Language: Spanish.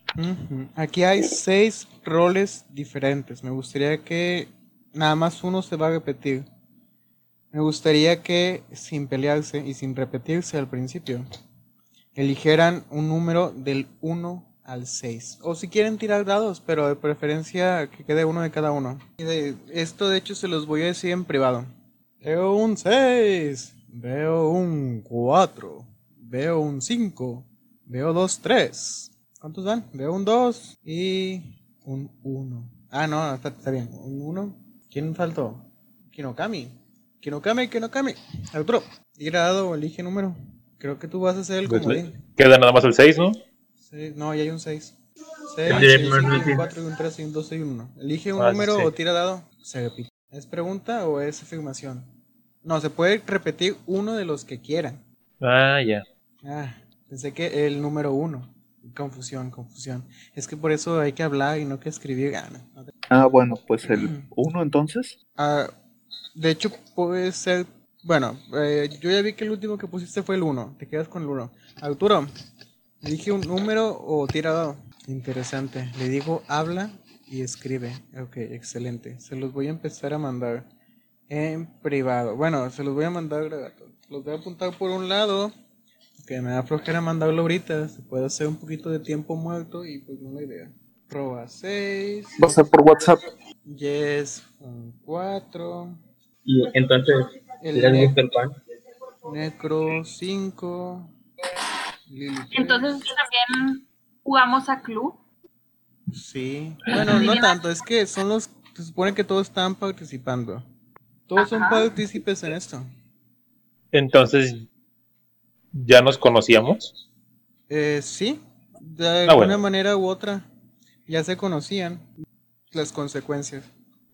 Ujú. Aquí hay seis roles diferentes. Me gustaría que nada más uno se va a repetir. Me gustaría que sin pelearse y sin repetirse al principio, eligieran un número del 1 al 6. O si quieren tirar dados, pero de preferencia que quede uno de cada uno. Y de- esto de hecho se los voy a decir en privado. Veo un 6, veo un 4, veo un 5, veo dos 3. ¿Cuántos dan? Veo un 2 y un 1. Ah, no, está, está bien. Un 1. ¿Quién faltó? Kinokami. Kinokami, Kinokami. Otro. Tira dado, elige número. Creo que tú vas a ser el Pues, comodín. Queda nada más el 6, ¿no? Sí, no, ya hay un 6. 6, Yo diré 6, primero el 5, sí. 4 y un 3 y un 2 y un 1. Elige un Ah, número sí. o tira dado. Se repite. ¿Es pregunta o es afirmación? No, se puede repetir uno de los que quieran. Ah, ya. Ah, pensé que el número 1. Confusión, confusión. Es que por eso hay que hablar y no que escribir. Ah, no, Ah, bueno, pues el 1 entonces. Ah, de hecho, puede ser. Bueno, eh, yo ya vi que el último que pusiste fue el 1. Te quedas con el 1. Arturo, elige un número o tira dado. Interesante. Le digo habla y escribe. Ok, excelente. Se los voy a empezar a mandar en privado. Bueno, se los voy a mandar. Los voy a apuntar por un lado. Que me da flojera mandarlo ahorita. Se puede hacer un poquito de tiempo muerto y pues no la idea. Proba 6. Va a ser por WhatsApp. Yes, un 4. Y entonces, El. Necro 5. Lili tres. Entonces también jugamos a club. Sí. Bueno, no tanto, es que son los. Se supone que todos están participando. Todos son partícipes en esto. Entonces, ¿ya nos conocíamos? Eh, sí, de Ah, alguna bueno. manera u otra. Ya se conocían las consecuencias.